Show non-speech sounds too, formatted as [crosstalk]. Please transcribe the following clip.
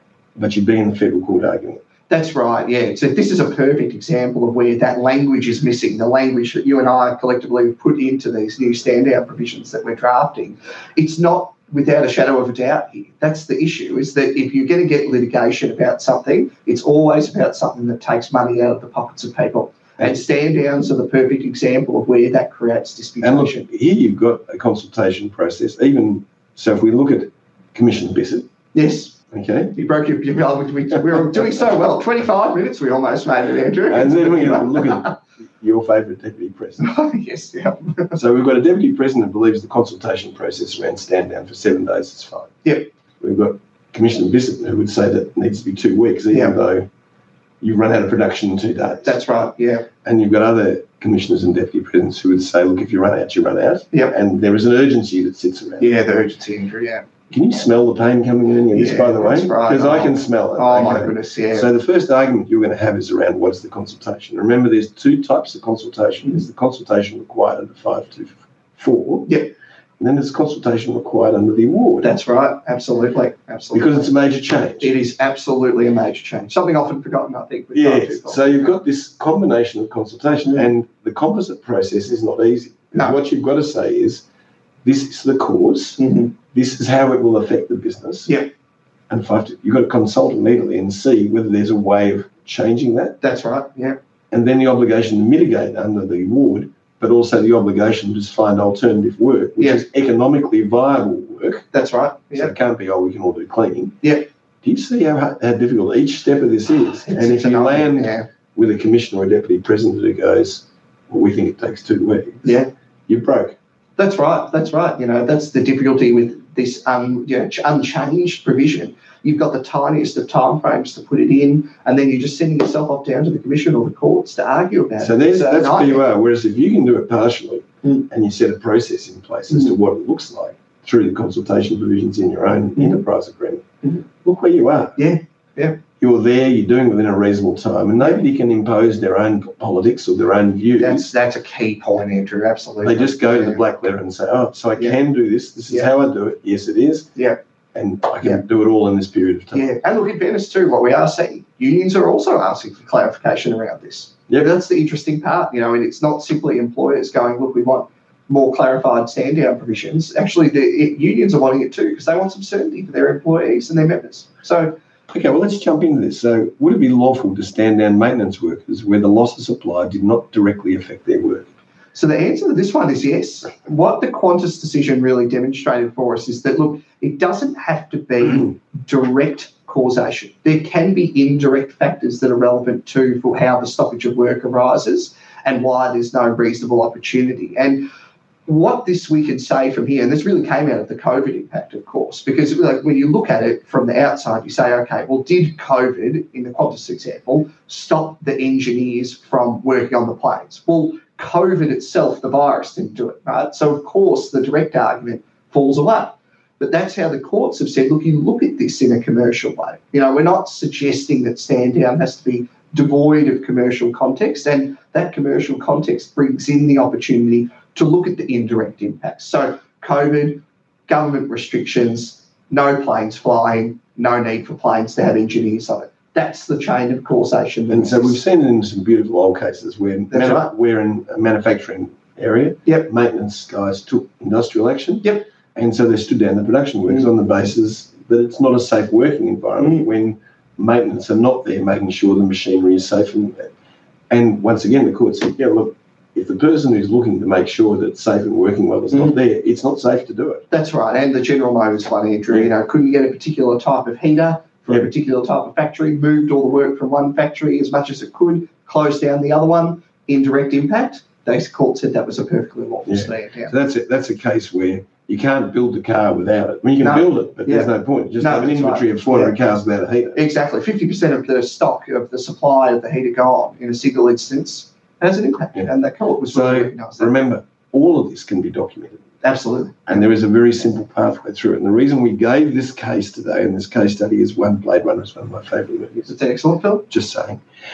but you'd be in the federal court arguing it. That's right. Yeah. So this is a perfect example of where that language is missing. The language that you and I collectively have put into these new standout provisions that we're drafting. It's not without a shadow of a doubt here. That's the issue is that if you're going to get litigation about something, it's always about something that takes money out of the pockets of people. And stand downs are the perfect example of where that creates And look, disputation. here you've got a consultation process. Even so, if we look at Commissioner Bissett, Yes, okay, you broke your. your oh, we, we were doing so well. 25 minutes we almost made it, Andrew. and then [laughs] we can look at your favourite deputy president. yes, yeah. So we've got a deputy president who believes the consultation process around stand down for seven days is fine. Yep. We've got Commissioner Bissett who would say that it needs to be two weeks, even Yeah. though you run out of production in two days. That's right. Yeah. And you've got other commissioners and deputy presidents who would say, look, if you run out, you run out. Yep. And there is an urgency that sits around. Yeah, the urgency injury. Yeah. Can you smell the pain coming in? in this, Yeah, by the way, that's right. because I Oh. can smell it. Oh my Okay. goodness. Yeah. So the first argument you're going to have is around what is the consultation. Remember, there's two types of consultation. There's the consultation required under five to four. Yep. And then there's consultation required under the award. That's right. Absolutely. Absolutely. because it's a major change. it is absolutely a major change. Something often forgotten, I think. with most Yes. people. So you've got this combination of consultation, Mm. and the composite process is not easy. No. What you've got to say is, this is the cause. Mhm. This is how it will affect the business. Yep. And five, to, you've got to consult immediately and see whether there's a way of changing that. That's right. Yeah. and then the obligation to mitigate under the award, but also the obligation to find alternative work, which Yeah. is economically viable work. That's right. So Yeah. it can't be, oh, we can all do cleaning. Yeah. Do you see how, how difficult each step of this is? It's- and it's if you an land argument, yeah. with a commissioner or a deputy president who goes, well, we think it takes two weeks, Yeah. you're broke. That's right. That's right. You know, that's the difficulty with this um, you know, ch- unchanged provision. You've got the tiniest of timeframes to put it in, and then you're just sending yourself off down to the commission or the courts to argue about So it. there's, It's a that's where you nightmare. are. Whereas if you can do it partially Mm. and you set a process in place as to Mm-hmm. what it looks like through the consultation provisions in your own Mm. enterprise agreement, Mhm. look where you are. Yeah, yeah. You're there, you're doing within a reasonable time, and nobody can impose their own politics or their own views. That's that's a key point, Andrew. Absolutely. they just go to the Yeah. black letter and say, oh, so I Yeah. can do this. This is Yeah. how I do it. Yes, it is. Yeah. And I can Yeah. do it all in this period of time. Yeah, and look in Venice too. What we are seeing, unions are also asking for clarification around this. Yep. that's the interesting part. You know, and it's not simply employers going, look, we want more clarified stand down provisions. Actually, the it, unions are wanting it too because they want some certainty for their employees and their members. So Okay, well, let's jump into this. So, would it be lawful to stand down maintenance workers where the losses applied did not directly affect their work? So the answer to this one is yes. What the Qantas decision really demonstrated for us is that look, it doesn't have to be direct causation. There can be indirect factors that are relevant to for how the stoppage of work arises and why there's no reasonable opportunity. And what this we can say from here, and this really came out of the COVID impact, of course, because like when you look at it from the outside, you say, okay, well, did COVID, in the Qantas example, stop the engineers from working on the planes? Well, COVID itself, the virus didn't do it, right? So, of course, the direct argument falls away. But that's how the courts have said, look, you look at this in a commercial way. You know, we're not suggesting that stand down has to be devoid of commercial context, and that commercial context brings in the opportunity to look at the indirect impacts. So, COVID, government restrictions, no planes flying, no need for planes to have engineers on it. That's the chain of causation. that And so we've exists. seen it in some beautiful old cases where That's right. we're in a manufacturing area. Yep. Maintenance guys took industrial action. Yep. Mm. And so they stood down the production workers on the basis that it's not a safe working environment when maintenance are not there making sure the machinery is safe. And, and once again, the court said, yeah, look, if the person who's looking to make sure that it's safe and working well is Mm. not there, it's not safe to do it. That's right. And the General Motors one, Andrew, you know, couldn't get a particular type of heater for Yeah. a particular type of factory, moved all the work from one factory as much as it could, closed down the other one, indirect impact. The court said that was a perfectly lawful Yeah. stand down. So that's it. That's a case where you can't build the car without it. I mean, you can No. build it, but there's no point. You just No, have an that's right. inventory of 400 cars without a heater. Exactly. 50% of the stock of the supply of the heater gone in a single instance has an impact. Yeah. And the court was So, really recognised that. Remember, all of this can be documented, Absolutely. and there is a very simple pathway through it. And the reason we gave this case today and this case study is one Blade Runner is one of my favourite movies. It's an excellent film. Just saying.